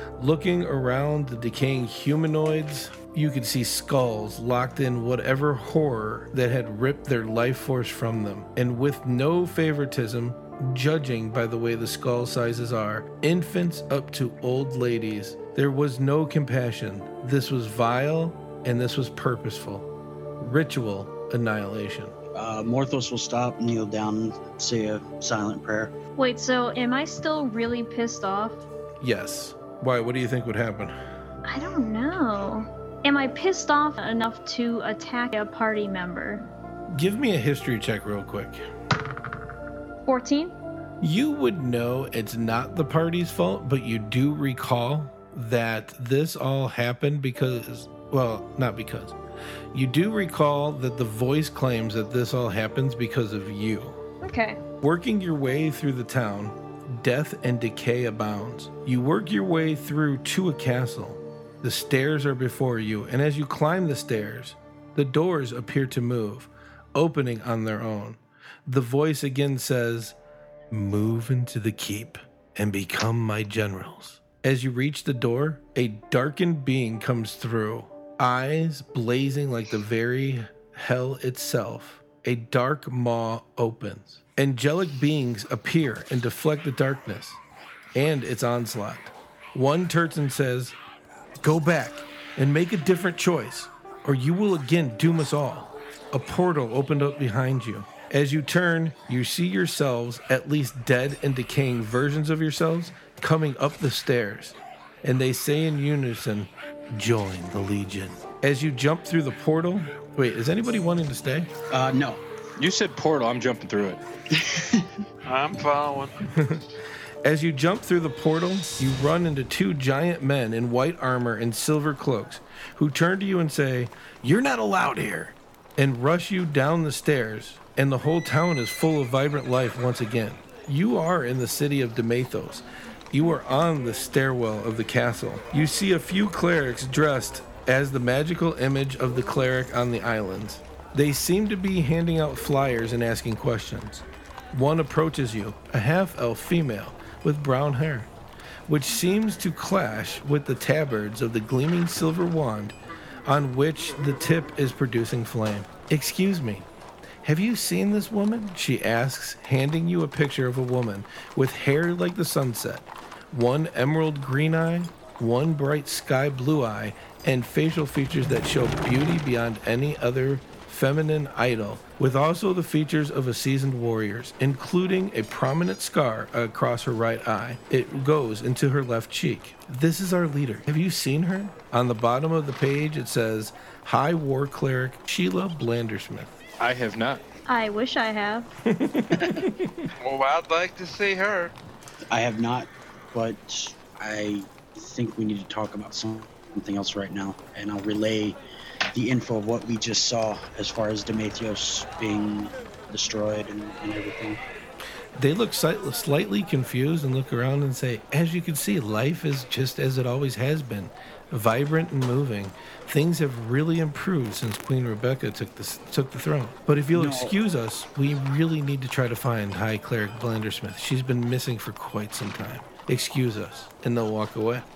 Looking around the decaying humanoids, you could see skulls locked in whatever horror that had ripped their life force from them. And with no favoritism, judging by the way the skull sizes are, infants up to old ladies, there was no compassion. This was vile and this was purposeful. Ritual annihilation. Uh, Morthos will stop, kneel down, say a silent prayer. Wait, so am I still really pissed off? Yes. Why? What do you think would happen? I don't know. Am I pissed off enough to attack a party member? Give me a history check, real quick. 14? You would know it's not the party's fault, but you do recall that this all happened because, well, not because. You do recall that the voice claims that this all happens because of you. Okay. Working your way through the town, death and decay abounds. You work your way through to a castle. The stairs are before you, and as you climb the stairs, the doors appear to move, opening on their own. The voice again says, Move into the keep and become my generals. As you reach the door, a darkened being comes through, eyes blazing like the very hell itself. A dark maw opens. Angelic beings appear and deflect the darkness and its onslaught. One Turton says, Go back and make a different choice, or you will again doom us all. A portal opened up behind you. As you turn, you see yourselves, at least dead and decaying versions of yourselves, coming up the stairs. And they say in unison, Join the Legion. As you jump through the portal, wait, is anybody wanting to stay? Uh, no. You said portal. I'm jumping through it. I'm following. As you jump through the portal, you run into two giant men in white armor and silver cloaks who turn to you and say, You're not allowed here, and rush you down the stairs, and the whole town is full of vibrant life once again. You are in the city of Demathos. You are on the stairwell of the castle. You see a few clerics dressed as the magical image of the cleric on the islands. They seem to be handing out flyers and asking questions. One approaches you, a half elf female with brown hair, which seems to clash with the tabards of the gleaming silver wand on which the tip is producing flame. Excuse me, have you seen this woman? She asks, handing you a picture of a woman with hair like the sunset, one emerald green eye, one bright sky blue eye, and facial features that show beauty beyond any other feminine idol, with also the features of a seasoned warrior, including a prominent scar across her right eye. It goes into her left cheek. This is our leader. Have you seen her? On the bottom of the page, it says High War Cleric Sheila Blandersmith. I have not. I wish I have. Oh, I'd like to see her. I have not, but I think we need to talk about some- something else right now, and I'll relay the info of what we just saw as far as Demathios being destroyed and, and everything. They look slight- slightly confused and look around and say, As you can see, life is just as it always has been vibrant and moving. Things have really improved since Queen Rebecca took the, took the throne. But if you'll No. excuse us, we really need to try to find High Cleric Blandersmith. She's been missing for quite some time. Excuse us. And they'll walk away.